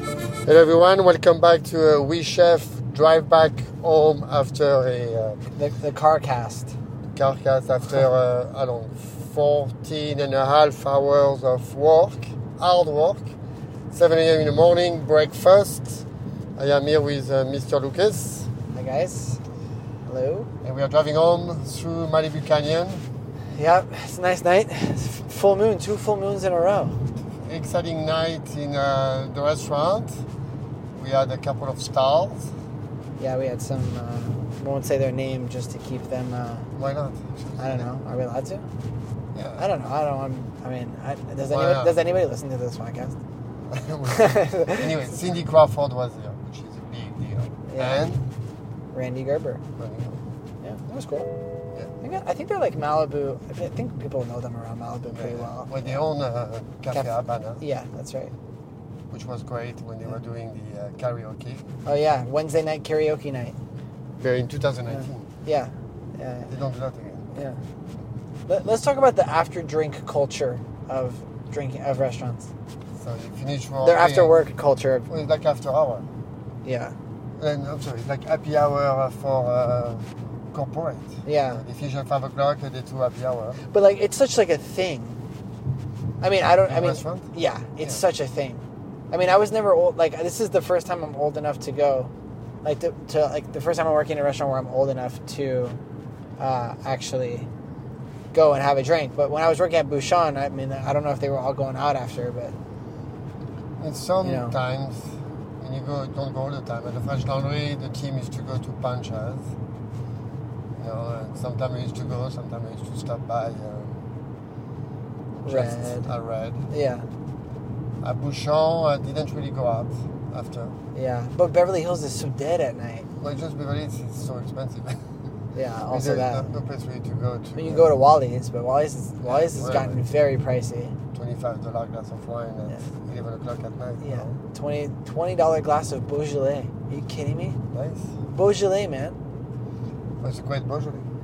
Hello, everyone. Welcome back to uh, We Chef Drive Back Home after a uh, The, the car cast. carcass, after uh, I don't know, 14 and a half hours of work, hard work, 7 a.m. in the morning, breakfast. I am here with uh, Mr. Lucas, Hi guys. Hello. and we are driving home through Malibu Canyon. Yep, it's a nice night. It's f- full moon, two full moons in a row. Exciting night in uh, the restaurant. We had a couple of stars. Yeah, we had some. Uh, we won't say their name just to keep them. Uh, Why not? I don't know. Are we allowed to? Yeah. I don't know. I don't. I'm, I mean, I, does Why anybody not? does anybody listen to this podcast? anyway, Cindy Crawford was there, which is a big deal. Yeah. And Randy Gerber. Yeah, that was cool. I think, I think they're like Malibu. I thi- think people know them around Malibu pretty well. When they own uh, Cafe Cafe- Habana, Yeah, that's right. which was great when they were doing the uh, karaoke. Oh yeah, Wednesday night karaoke night. They're in 2019. Yeah, yeah. They don't do that again. Yeah. Let, let's talk about the after drink culture of drinking of restaurants. So you finish work. Their after work culture. Of, Well, it's like after hour. yeah. And I'm sorry, it's like happy hour for uh, corporate. Yeah. They finish at 5 o'clock and they do happy hour. But like it's such like a thing. I mean, I don't. I In mean, restaurant? yeah, it's Yeah. such a thing. I mean, I was never old. Like this is the first time I'm old enough to go, like to, to like the first time I'm working in a restaurant where I'm old enough to uh, actually go and have a drink. But when I was working at Bouchon, I mean, I don't know if they were all going out after, but And sometimes, when you go, don't go all the time. At the French Laundry, the team used to go to Panchas. You know, and sometimes we used to go, sometimes we used to stop by. Uh, just Red. At Red. yeah. At Bouchon, I didn't really go out after. Yeah, but Beverly Hills is so dead at night. Like just because it's, it's so expensive. Yeah, also There's that. No, no place really to go to. I mean, you go to Wally's, but Wally's is, Wally's has Right. gotten very pricey. Twenty-five dollar glass of wine at Yeah. eleven o'clock at night. you Yeah, know? 20 $20 glass of Beaujolais. Are you kidding me? Nice. Beaujolais, man. But it's a great Beaujolais.